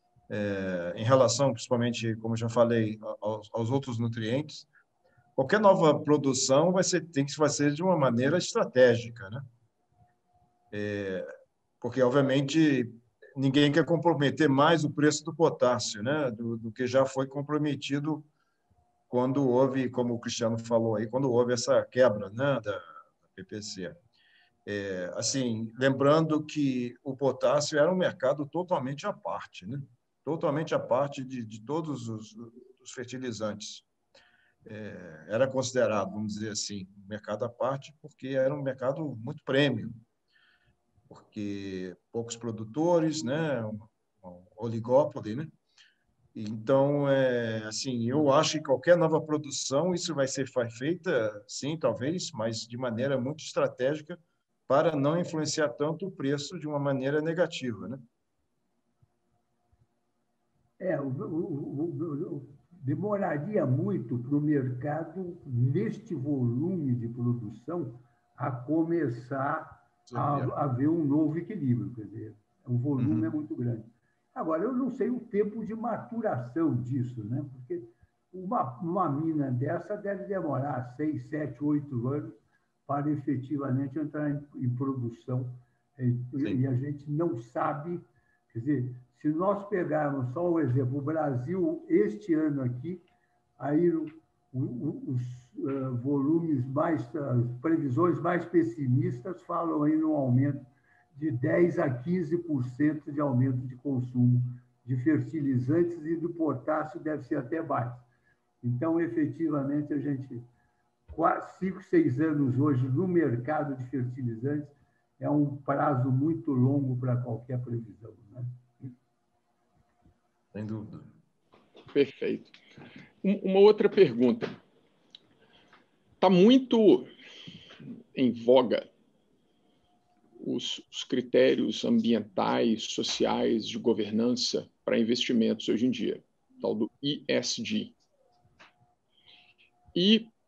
é, em relação, principalmente, como já falei, aos, aos outros nutrientes, qualquer nova produção vai ser tem que se fazer de uma maneira estratégica, né? É, porque obviamente ninguém quer comprometer mais o preço do potássio, né? Do, do, que já foi comprometido quando houve, como o Cristiano falou aí, quando houve essa quebra, né? Da, da PPC. É, assim, lembrando que o potássio era um mercado totalmente à parte, né? Totalmente à parte de, de todos os, os fertilizantes é, era considerado, vamos dizer assim, um mercado à parte, porque era um mercado muito prêmio, porque poucos produtores, né, um, um oligópole, né? Então, é, assim, eu acho que qualquer nova produção, isso vai ser feita, sim, talvez, mas de maneira muito estratégica para não influenciar tanto o preço de uma maneira negativa, né? É, o, o, o, demoraria muito para o mercado, neste volume de produção, a começar a haver um novo equilíbrio. Quer dizer, o volume uhum. é muito grande. Agora, eu não sei o tempo de maturação disso, né? porque uma, uma mina dessa deve demorar seis, sete, oito anos para efetivamente entrar em, em produção. E, e a gente não sabe, quer dizer, se nós pegarmos só o exemplo, o Brasil, este ano aqui, aí o, o, os uh, volumes mais, as previsões mais pessimistas falam aí no aumento de 10 a 15% de aumento de consumo de fertilizantes e do potássio deve ser até mais. Então, efetivamente, a gente, cinco, seis anos hoje no mercado de fertilizantes é um prazo muito longo para qualquer previsão. Né? Sem dúvida. Perfeito. Uma outra pergunta. Está muito em voga os, os, critérios ambientais, sociais, de governança para investimentos hoje em dia, tal do ISG. E